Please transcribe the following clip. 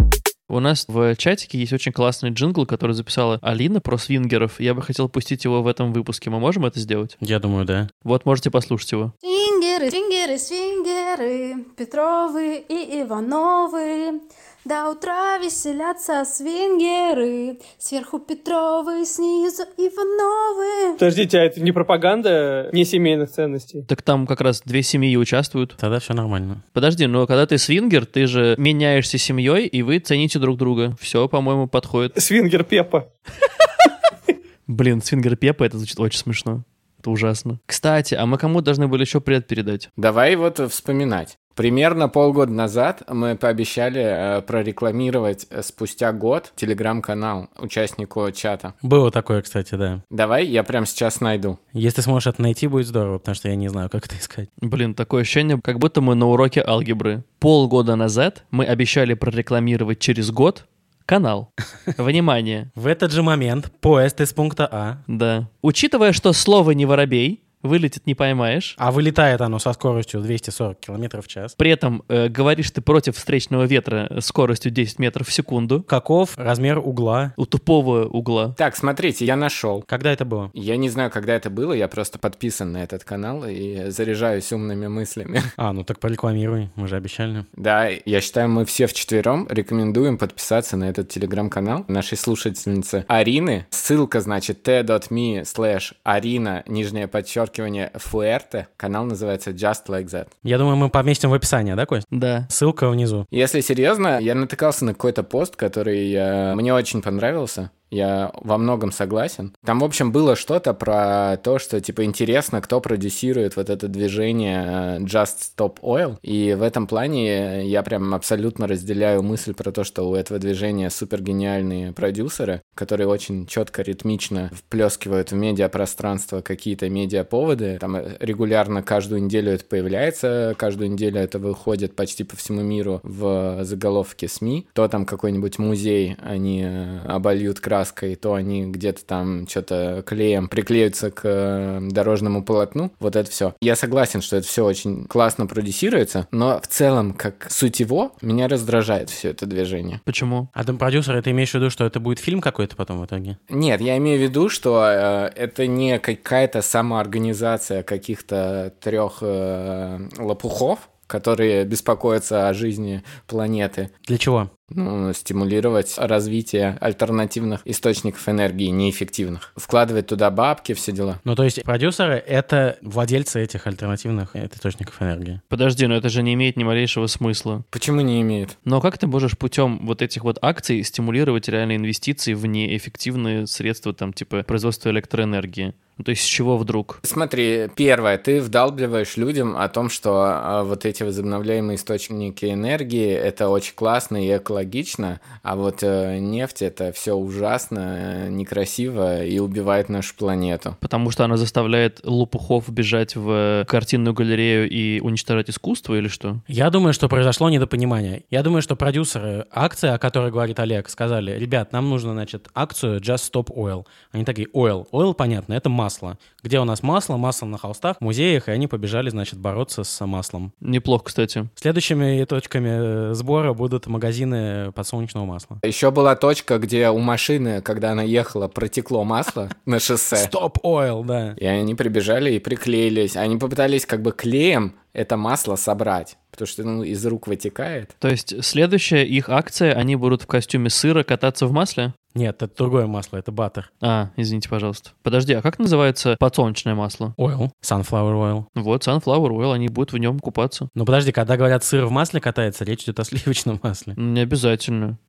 У нас в чатике есть очень классный джингл, который записала Алина про свингеров. Я бы хотел пустить его в этом выпуске. Мы можем это сделать? Я думаю, да. Вот, можете послушать его. Свингеры, свингеры, свингеры, Петровы и Ивановы. До утра веселятся свингеры, сверху Петровы, снизу Ивановы. Подождите, а это не пропаганда не семейных ценностей? Так там как раз две семьи участвуют. Тогда все нормально. Подожди, но когда ты свингер, ты же меняешься семьей, и вы цените друг друга. Все, по-моему, подходит. Свингер Пепа. Блин, свингер Пепа, это звучит очень смешно. Это ужасно. Кстати, а мы кому должны были еще привет передать? Давай вот э, вспоминать. Примерно полгода назад мы пообещали э, прорекламировать э, спустя год телеграм-канал участнику чата. Было такое, кстати, да. Давай я прямо сейчас найду. Если сможешь это найти, будет здорово, потому что я не знаю, как это искать. Блин, такое ощущение, как будто мы на уроке алгебры. Полгода назад мы обещали прорекламировать через год канал. Внимание. В этот же момент поезд из пункта А, Да. Учитывая, что слово не воробей, вылетит не поймаешь. а вылетает оно со скоростью 240 км в час. При этом э, говоришь ты против встречного ветра э, скоростью 10 метров в секунду. Каков размер угла? У тупого угла. Так, смотрите, я нашел. Когда это было? Я не знаю, когда это было, я просто подписан на этот канал и заряжаюсь умными мыслями. А, ну так порекламируй, мы же обещали. Да, я считаю, мы все вчетвером рекомендуем подписаться на этот телеграм-канал нашей слушательницы Арины. Ссылка, значит, t.me slash Арина, нижнее подчеркивание, фуэрте. Канал называется Just Like That. Я думаю, мы поместим в описании, да, Кость? Да. Ссылка внизу. Если серьезно, я натыкался на какой-то пост, который э, мне очень понравился. Я во многом согласен. Там, в общем, было что-то про то, что, типа, интересно, кто продюсирует вот это движение э, Just Stop Oil. И в этом плане э, я прям абсолютно разделяю мысль про то, что у этого движения супер гениальные продюсеры, которые очень четко, ритмично вплескивают в медиапространство какие-то медиаповоды. Там э, регулярно каждую неделю это появляется, каждую неделю это выходит почти по всему миру в заголовке СМИ. То там какой-нибудь музей они э, обольют краской, то они где-то там что-то клеем приклеются к э, дорожному полотну. Вот это все. Я согласен, что это все очень классно продюсируется, но в целом, как суть его, меня раздражает все это движение. Почему? А там продюсеры, ты имеешь в виду, что это будет фильм какой-то потом в итоге? Нет, я имею в виду, что э, это не какая-то самоорганизация каких-то трех э, лопухов, которые беспокоятся о жизни планеты. Для чего? Ну, стимулировать развитие альтернативных источников энергии, неэффективных. Вкладывать туда бабки, все дела. Ну, то есть продюсеры — это владельцы этих альтернативных э, источников энергии. Подожди, но это же не имеет ни малейшего смысла. Почему не имеет? Но как ты можешь путем вот этих вот акций стимулировать реальные инвестиции в неэффективные средства, там, типа, производства электроэнергии? Ну, то есть с чего вдруг? Смотри, первое, ты вдалбливаешь людям о том, что а, вот эти возобновляемые источники энергии это очень классно и экологично, а вот э, нефть это все ужасно, э, некрасиво и убивает нашу планету. Потому что она заставляет лопухов бежать в э, картинную галерею и уничтожать искусство или что? Я думаю, что произошло недопонимание. Я думаю, что продюсеры акции, о которой говорит Олег, сказали, ребят, нам нужно, значит, акцию Just Stop Oil. Они такие, oil. Oil, понятно, это масло. Где у нас масло? Масло на холстах, в музеях, и они побежали, значит, бороться с маслом. Неплохо, кстати. Следующими точками э, сбора будут магазины подсолнечного масла. Еще была точка, где у машины, когда она ехала, протекло масло на шоссе. Stop Oil, да. И они прибежали и приклеились. Они попытались как бы клеем это масло собрать, потому что ну, из рук вытекает. То есть следующая их акция, они будут в костюме сыра кататься в масле? Нет, это другое масло, это баттер. А, извините, пожалуйста. Подожди, а как называется подсолнечное масло? Oil, sunflower oil. Вот, sunflower oil, они будут в нем купаться. Ну подожди, когда говорят сыр в масле катается, речь идет о сливочном масле. Не обязательно.